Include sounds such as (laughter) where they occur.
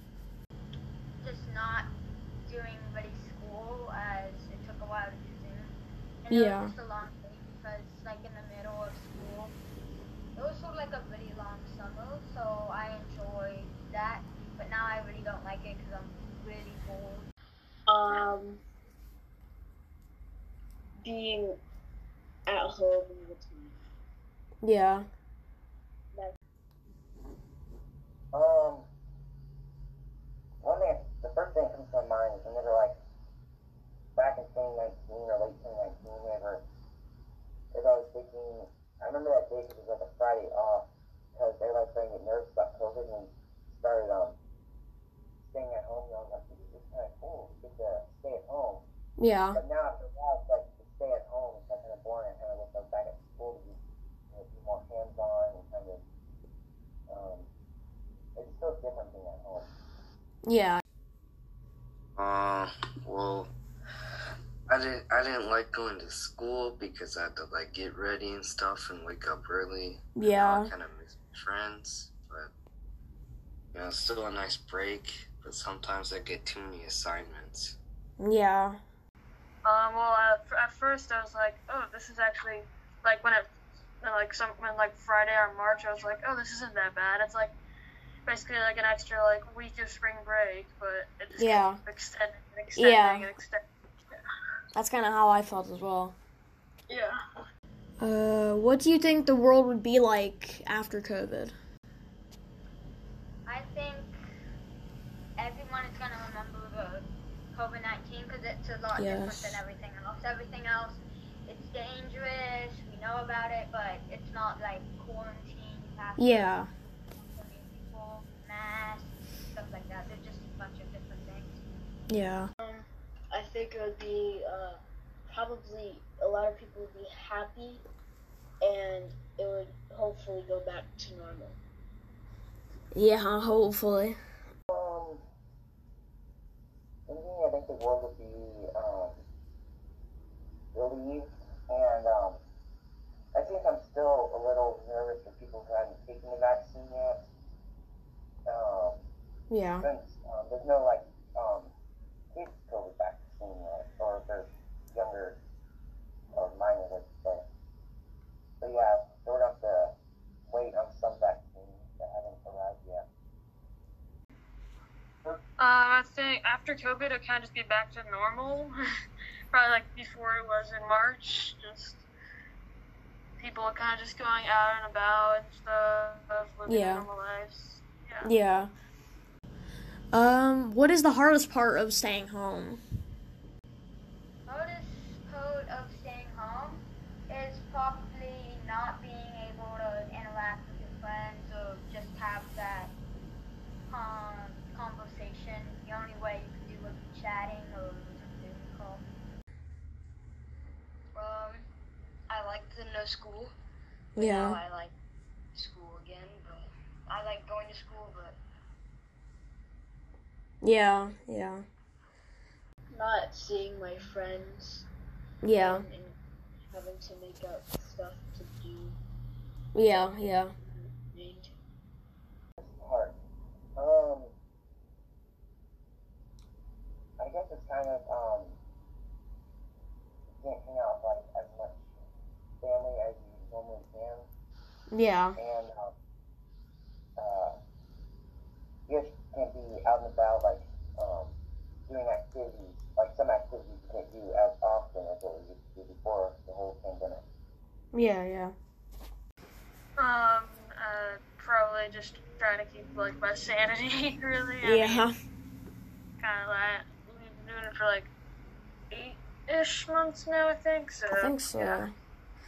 Just not doing ready school as it took a while to do Zoom. And it Yeah. was just a long day because like in the middle of school, it was sort of like a really long summer, so I enjoyed that. But now I really don't like it because I'm really bored. Um, being at home all the time. Yeah. Um, one thing, the first thing that comes to my mind is whenever, like, back in 2019 or late 2019, whenever, if I was thinking, I remember that day 'cause it was like a Friday off, because everybody was starting to get nervous about COVID and started, um, staying at home, and I was like, this is kind of cool, we get to stay at home. Yeah. But now after a while, it's like to stay at home is like kind of boring. I kind of wish I was back at school to be, you know, be more hands-on and kind of. Um, it's still different being at home. Yeah. Uh, well, I didn't. I didn't like going to school because I had to like get ready and stuff and wake up early. Yeah. I kind of miss my friends, but you know, it's still a nice break. But sometimes I get too many assignments. Yeah. Um, well, uh, f- at first I was like, oh, this is actually like when it when, like some when like Friday or March I was like, oh, this isn't that bad. It's like basically like an extra like week of spring break, but it just Yeah. kept extending and extending Yeah. and extending. That's kind of how I felt as well. Yeah. Uh, what do you think the world would be like after COVID? I think everyone is going to remember the COVID 19 because it's a lot different Yes. than everything else. Everything else, it's dangerous, we know about it, but it's not like quarantine. You have to Yeah. quarantine people, masks, stuff like that. They're just a bunch of different things. Yeah. I think it would be uh, probably a lot of people would be happy, and it would hopefully go back to normal. Yeah, hopefully. Um, for me, I think the world would be um, relieved, and um, I think I'm still a little nervous for people who haven't taken the vaccine yet. Um, Yeah. since um, there's no like um, kids COVID vaccine yet, or if they're younger or minors, I should say. So yeah, we're gonna have to wait on some vaccines that haven't arrived yet. Um, I think after COVID it'll kind of just be back to normal, (laughs) probably like before it was in March. Just people are kind of just going out and about and stuff, living Yeah. normal lives. Yeah. Yeah. Um, what is the hardest part of staying home? Hardest part of staying home is probably not being able to interact with your friends or just have that um, conversation. The only way you can do it is chatting or a Zoom call. Um, I like the no school. Now I like school again, but I like going to school, but Yeah. Yeah. Not seeing my friends Yeah. and having to make up stuff to do. Yeah. Yeah. and part. Um, I guess it's kind of um, you can't hang out with like as much family as you normally can, Yeah. and um, uh, you just can't be out and about like um, doing activities, like some activities you can't do as often as what we used to do before the whole pandemic. Yeah. Yeah. Um, uh, probably just trying to keep like my sanity, (laughs) really. Yeah. Kind of like we've been doing it for like eight ish months now, I think. So I think so. yeah.